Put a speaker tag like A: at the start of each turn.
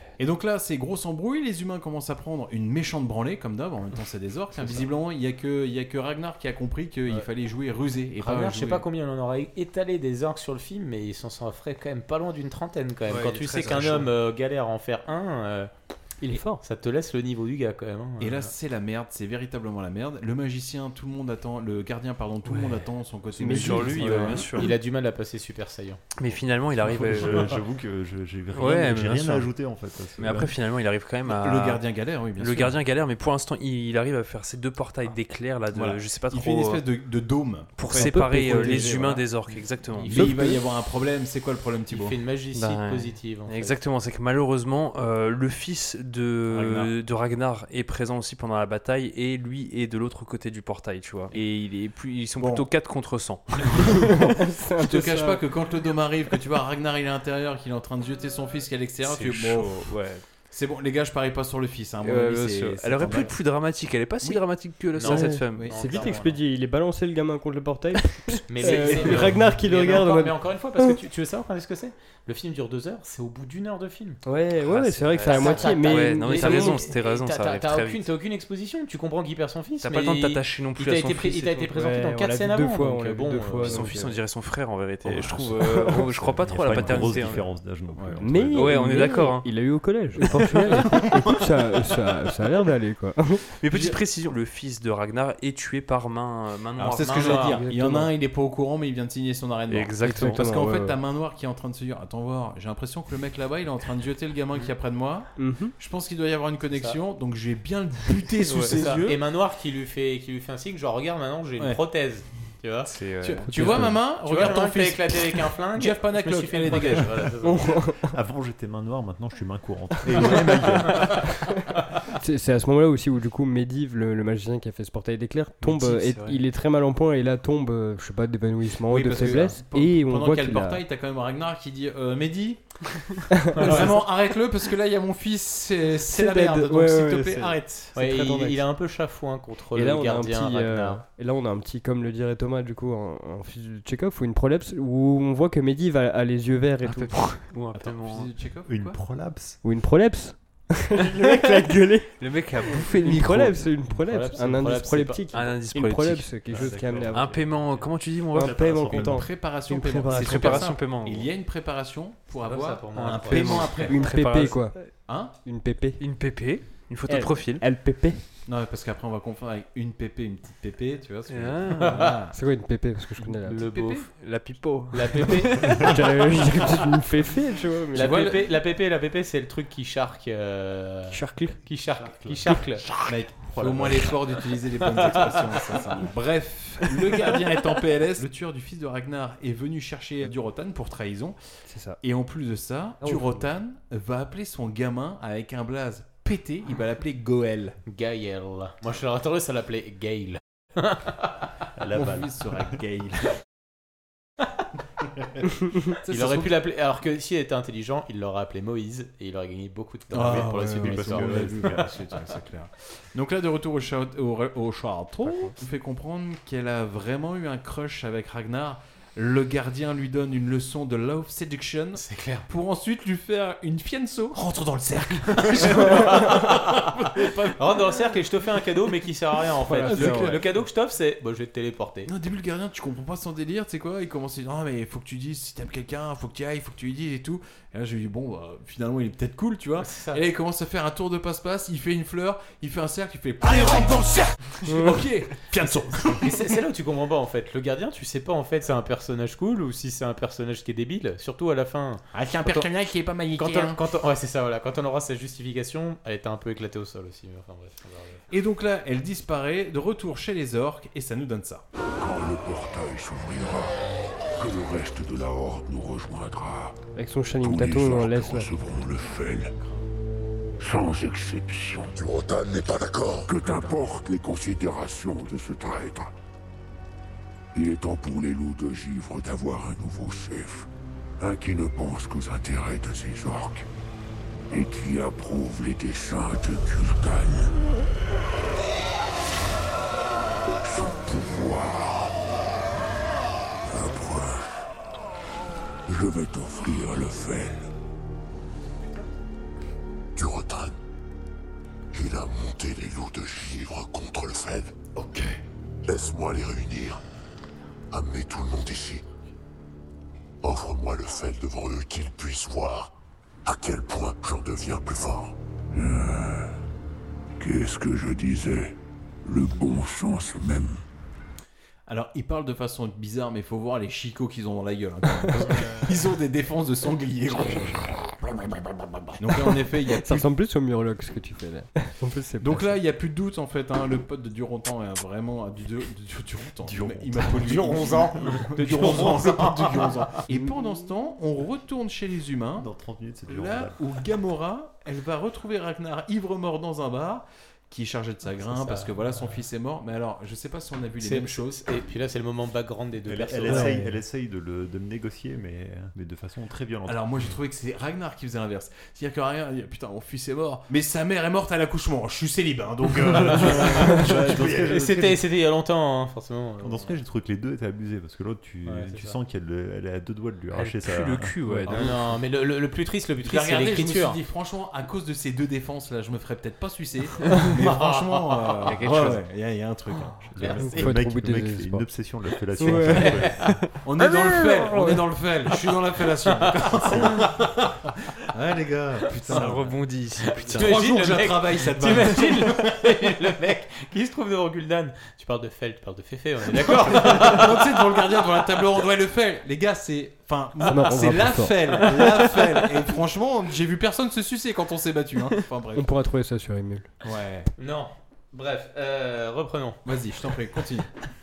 A: Et donc là, c'est grosse embrouille, les humains commencent à prendre une méchante branlée, comme d'hab, en même temps, c'est des orques. hein. Visiblement, il y, a que- il y a que Ragnar qui a compris qu'il fallait jouer rusé. Et pas
B: Ragnar, Ah, je sais
A: jouer-
B: pas combien on en aura étalé des orques sur le film, mais ils s'en sont frais quand même pas loin d'une trentaine quand même.
C: Ouais,
B: quand
C: il est
B: tu
C: très,
B: sais
C: très
B: qu'un
C: chaud.
B: homme euh, galère à en faire un, euh,
D: il est fort.
B: Ça te laisse le niveau du gars quand même. hein.
A: Et
B: Euh,
A: là, c'est la merde, c'est véritablement la merde. Le magicien, tout le monde attend, le gardien, pardon, tout le monde attend son côté.
C: Mais
A: magique.
C: sur lui,
A: Ouais.
C: ouais, bien sûr.
B: Euh, il a du mal à passer Super Saiyan.
C: Mais finalement, il arrive. à-
E: Je- J'avoue que je- j'ai rien,
C: Ouais, mais
E: j'ai
C: bien
E: rien
C: sûr.
E: à ajouter en fait. parce que-
C: Mais après, finalement, il arrive quand même à.
A: Le gardien galère, oui, bien
C: Bah, Le
A: sûr. Ah.
C: gardien galère, mais pour l'instant, il, il arrive à faire ces deux portails d'éclair là. De,
A: Voilà.
C: Je sais pas trop.
A: Il fait une
C: euh,
A: espèce de, de dôme.
C: Pour
A: Enfin,
C: séparer
A: un peu
C: euh, les
A: protégé,
C: humains
A: voilà.
C: des orques, exactement.
A: Mais il va y avoir un problème. C'est quoi le problème, Thibaut
B: Il fait une magie
D: Bah,
C: Ben,
B: positive. en fait.
C: Exactement, c'est que malheureusement, euh, le fils de
B: Ragnar.
C: Ragnar. de Ragnar est présent aussi pendant la bataille et lui est de l'autre côté du portail, tu vois. Et il est plus, ils sont
A: Bon.
C: plutôt 4 contre 100.
A: Je te cache pas que quand le dôme arrive, que tu vois Ragnar il est à l'intérieur, qu'il est en train de jeter son fils qui est à l'extérieur,
C: C'est
A: tu fais, bon,
C: chaud, ouais.
A: C'est bon, les gars, je parie pas sur le fils. hein, à mon
C: Euh,
A: avis,
C: bien
A: c'est-
C: sûr.
A: c'est
C: Elle aurait pu
A: normal.
C: être plus dramatique, elle est pas si
A: Oui.
C: dramatique que le- ça,
D: Non,
C: cette femme.
D: oui,
C: Non,
D: C'est vite
C: clairement,
D: expédié, il est balancé le gamin contre le portail.
B: Mais,
D: Euh,
B: mais- mais-
D: Ragnar qui le
B: mais
D: regarde. en
B: Encore,
D: mode-
B: mais encore une fois, parce que tu, tu veux savoir quand est-ce que c'est Le film dure deux heures, c'est au bout d'une heure de film.
D: Ouais, ouais, c'est vrai que c'est à la moitié, mais.
C: Ouais, non, mais t'as raison, c'était
B: Et
C: raison,
B: t'as-
C: ça
B: t'as-
C: arrive
B: T'as
C: très
B: aucune,
C: vite.
B: t'as aucune exposition, tu comprends qu'il perd son fils.
C: T'as pas le temps de
B: mais
C: t'attacher non
B: il
C: plus
B: t'a
C: à son
B: été pré-
C: fils
B: Il t'a
C: et
B: été
C: tout.
B: présenté
C: Ouais,
B: dans
C: on
B: quatre
C: l'a
B: scènes
C: vu deux
B: avant.
C: fois,
B: donc,
C: on l'a vu
B: bon,
C: deux
B: euh,
C: fois, Son
B: donc,
C: fils,
B: euh,
C: on dirait son frère en vérité.
B: Oh,
C: je trouve.
B: mince.
C: euh, on- je crois pas
E: Il y a
C: trop à la
E: pas une grosse
C: paternité. hein.
E: différence d'âge non plus. entre
D: Mais
E: les deux.
C: Ouais, on est
D: mais
C: d'accord, hein.
D: Il a eu au collège. Au Portugal. Écoute, ça, ça, ça a l'air d'aller quoi.
C: Mais petite précision, le fils de Ragnar est tué par main, euh, main noire.
A: Alors c'est ce que
C: Main
A: je veux
C: Noire.
A: dire. Il y en a un, il est pas au courant, mais il vient de signer son arrêt de mort.
C: Exactement.
A: Parce qu'en
C: Exactement,
A: fait,
C: ouais,
A: ta
C: ouais.
A: main noire qui est en train de se dire Attends, voir, j'ai l'impression que le mec là-bas, il est en train de jeter le gamin qui est près de moi.
D: Mhm.
A: Je pense qu'il doit y avoir une connexion, donc je vais bien le
C: euh,
A: buter sous
B: Ouais, c'est
A: ses
B: ça.
A: yeux.
B: Et main noire qui lui fait, qui lui fait un signe, genre regarde maintenant j'ai une
A: Ouais.
B: prothèse. Tu vois
C: C'est, euh,
B: tu,
C: prothèse,
B: tu vois
A: ouais.
B: ma main
A: Tu vois
B: Regarde
A: la
B: ton
A: main qui t'a
B: fils éclaté avec un flingue.
A: Jeff Panaclock,
B: Je me suis fait
A: allez,
B: une prothèse.
A: dégage.
B: Voilà, c'est ça.
E: Avant j'étais main noire, maintenant je suis main courante. Et ouais, ma gueule.
D: C'est c'est à ce moment-là aussi où du coup Medivh, le, le magicien qui a fait ce portail d'éclair, tombe. euh,
B: Medivh, c'est
D: et-
B: vrai.
D: il est très mal en point et là tombe, euh, je sais pas, d'épanouissement,
B: Oui,
D: de
B: parce que,
D: faiblesse.
B: euh,
D: et on
B: pendant
D: voit
B: qu'il y a le
D: qu'il a-
B: portail, t'as quand même Ragnar qui dit euh, Mehdi, vraiment arrête-le parce que là il y a mon fils, c'est- c'est
D: C'est
B: la merde.
D: dead.
B: Donc
D: Ouais,
B: s'il
D: ouais,
B: te
D: ouais,
B: plaît,
D: c'est-
B: arrête.
D: c'est
B: Ouais,
D: très
B: il,
D: tendance.
B: il est un peu chafouin contre
D: et là,
B: le
D: on a un
B: gardien
D: petit, euh,
B: Ragnar.
D: et là, on a un petit, comme le dirait Thomas, du coup, un, un fusil de Chekhov ou une prolapse où on voit que Mehdi va, a les yeux verts et
C: Ah,
D: tout.
C: Ou un
B: Attends,
C: paiement-
B: fusil de Chekhov,
E: Une
B: quoi
E: prolapse
D: Ou une prolapse Le mec l'a gueulé
C: Le mec a bouffé le
D: Une
C: micro.
D: prolapse, c'est une prolapse.
C: Prolapse,
D: un
C: une
D: indice
C: prolapse, c'est pas-
D: proleptique.
C: Ah, Un indice
D: Une
C: proleptique.
D: prolapse, quelque chose qui a amené à.
C: Un paiement, comment tu dis mon
D: Un
C: ref
D: paiement
C: Une
D: content.
A: Préparation
D: Une
A: paiement.
D: préparation.
A: C'est super
C: Préparation
A: simple.
C: paiement.
A: Il y a une préparation pour
B: Ah, ça,
A: avoir
B: pour moi,
A: un
B: un
A: paiement
B: paiement.
A: après.
D: Une
C: Préparation.
D: PP quoi.
A: Hein
D: Une PP.
C: Une PP, une photo de
D: Elle-
C: profil.
D: LPP.
A: Non, mais parce qu'après on va confondre avec une PP, une petite PP, tu vois. ce que je veux dire.
C: Ah.
D: C'est quoi une PP Parce que je connais la.
C: Le
A: pépé.
C: beauf. La pipo.
B: La PP.
D: Je dirais- je dirais peut-être une pépé, tu vois. mais-
B: La
D: Tu vois,
B: PP, la PP, la PP, c'est le truc qui charque. euh,
D: Qui charcle.
B: Qui charque. Qui charcle.
A: Ah, Mec,
B: Oh
A: faut
B: la
A: au moins
B: vache.
A: l'effort d'utiliser les bonnes expressions. ça, ça. Bref, le gardien est en PLS. Le tueur du fils de Ragnar est venu chercher Durotan pour trahison.
D: C'est ça.
A: Et en plus de ça,
D: Ah,
A: Durotan va appeler son gamin avec un blaze pété. Il va l'appeler Goel.
B: Gaël. Moi, je l'aurais tendance à l'appeler Gail.
E: la
A: Mon
E: balle.
A: fils sera Gail.
B: Il aurait pu l'appeler. Alors que s'il était intelligent, il l'aurait appelé Moïse et il aurait gagné beaucoup de temps
A: Ah,
B: pour la
A: ouais,
B: suite
A: ouais,
B: de l'histoire.
A: parce que- ouais, c'est- ouais, c'est clair. Donc là, de retour au, château- au re- au château, on fait comprendre qu'elle a vraiment eu un crush avec Ragnar. Le gardien lui donne une leçon de love seduction.
B: C'est clair.
A: Pour ensuite lui faire une fianso. Rentre dans le cercle.
B: Rentre dans le cercle et je te fais un cadeau, mais qui sert à rien en fait.
A: Voilà, c'est
B: le,
A: clair.
B: le cadeau que je t'offre, c'est. Bon, je vais te téléporter.
A: Non, au début, le gardien, tu comprends pas son délire, tu sais quoi. Il commence à dire Non, mais faut que tu dises si t'aimes quelqu'un, faut que tu ailles, faut que tu lui dises et tout. Et là, j'ai dit Bon, bah, finalement, il est peut-être cool, tu vois.
B: C'est ça.
A: Ah, Et là, il commence à faire un tour de passe-passe, il fait une fleur, il fait un cercle, il fait Allez, rentre dans le cercle Ok, fianso.
B: Et c'est c'est là où tu comprends pas en fait. Le gardien, tu sais pas en fait, c'est un personnage cool ou si c'est un personnage qui est débile. Surtout à la fin.
A: Ah, c'est un
B: Quand on-
A: personnage qui est pas manichéen.
B: Quand on, quand on- ouais, c'est ça, voilà. Quand on aura sa justification, elle était un peu éclatée au sol aussi. mais enfin, bref, on verra bien.
A: Et donc là, elle disparaît, de retour chez les orques, et ça nous donne ça.
F: Quand le portail s'ouvrira, que le reste de la horde nous rejoindra,
D: Avec son
F: tous
D: shining
F: les
D: tattoo, on
F: orques
D: laisse là.
F: recevront le fel. Sans exception. Durotan n'est pas d'accord. Que t'importent les considérations de ce traître Il est temps pour les loups de givre d'avoir un nouveau chef. Un qui ne pense qu'aux intérêts de ses orques. Et qui approuve les desseins de Kulkan. Son pouvoir. Approche. Je vais t'offrir le fel. Durotan. Il a monté les loups de givre contre le fel. Ok. Laisse-moi les réunir. Amenez tout le monde ici. Offre-moi le fel devant eux qu'ils puissent voir à quel point j'en deviens plus fort. Euh, Qu'est-ce que je disais Le bon sens même.
A: Alors, ils parlent de façon bizarre, mais faut voir les chicots qu'ils ont dans la gueule. hein, quand même, parce que ils ont des défenses de sanglier. gros. Donc là, en effet, il y a
D: Ça
A: plus...
D: ressemble plus au Murloc ce que tu fais là. En plus, c'est
A: Donc
D: pas-
A: là, il y a plus de doute en fait. hein, Le pote de Durontan est vraiment du, du, du- Durontan.
E: Durontan.
A: Il m'a pollué.
B: Duronzan.
A: De Duronzan. le pote de Duronzan. Et pendant ce temps, on retourne chez les humains.
E: Dans 30 minutes, c'est du
A: Là où Gamora, elle va retrouver Ragnar ivre-mort dans un bar, qui est chargé de sa
B: ça.
A: grain parce que voilà, son fils est mort. Mais alors, je sais pas si on a vu les
B: C'est-
A: mêmes choses.
B: Et puis là, c'est le moment background des deux
E: Elle,
B: personnes.
E: elle
D: Ouais.
E: essaye, elle essaye de, le, de me négocier, mais, mais de façon très violente.
A: Alors moi j'ai trouvé que c'est Ragnar qui faisait l'inverse. C'est-à-dire que Ragnar il dit putain mon fils est mort, mais sa mère est morte à l'accouchement. Je suis célibataire donc. euh,
E: Ouais, dans ce cas,
B: Et
E: j'ai-
B: C'était c'était il y a longtemps, hein, forcément.
E: dans ce cas, j'ai trouvé que les deux étaient abusés parce que l'autre, tu,
B: Ouais, c'est
E: tu
B: ça.
E: sens qu'elle elle est à deux doigts de lui
C: Elle
E: arracher
C: pue
E: sa.
C: le cul, ouais.
B: Ah non, mais le, le- le plus triste, le plus
A: Je l'ai
B: triste, c'est
A: regardé, je me suis
B: l'écriture.
A: dit franchement à cause de ces deux défenses là, je me ferais peut-être pas sucer. mais franchement, euh,
C: Il y a quelque
A: ouais,
C: chose.
A: ouais, il y, a- il y a un truc. hein. Je veux dire,
D: Merci.
A: c'est-
D: Faut être
E: Le mec,
D: au bout
E: le mec,
D: des
E: c'est une
D: espoirs.
E: obsession de la fellation.
D: Ouais.
A: On est dans le
D: Ah,
A: fel,
D: merde
A: on est dans le fel. Je suis dans la fellation.
E: Ouais, les gars, putain.
A: Ah.
C: Ça rebondit ici, putain.
B: T'imagines
A: Trois jours
B: le
A: que je la
B: mec-
A: travaille cette balle.
B: T'imagines le, le mec qui se trouve devant Gul'dan Tu parles de Feld, tu parles de Féfé, on est d'accord
A: Non, tu sais, devant le gardien, devant la table ronde, ouais, le fel. Les gars, c'est. Enfin,
D: non, on
A: c'est la
D: va plus fort.
A: fel. La fel. Et franchement, j'ai vu personne se sucer quand on s'est battu. hein. Enfin, bref.
D: On pourra trouver ça sur Emule.
A: Ouais.
B: Non. Bref, euh, reprenons.
A: Vas-y, je t'en prie, continue.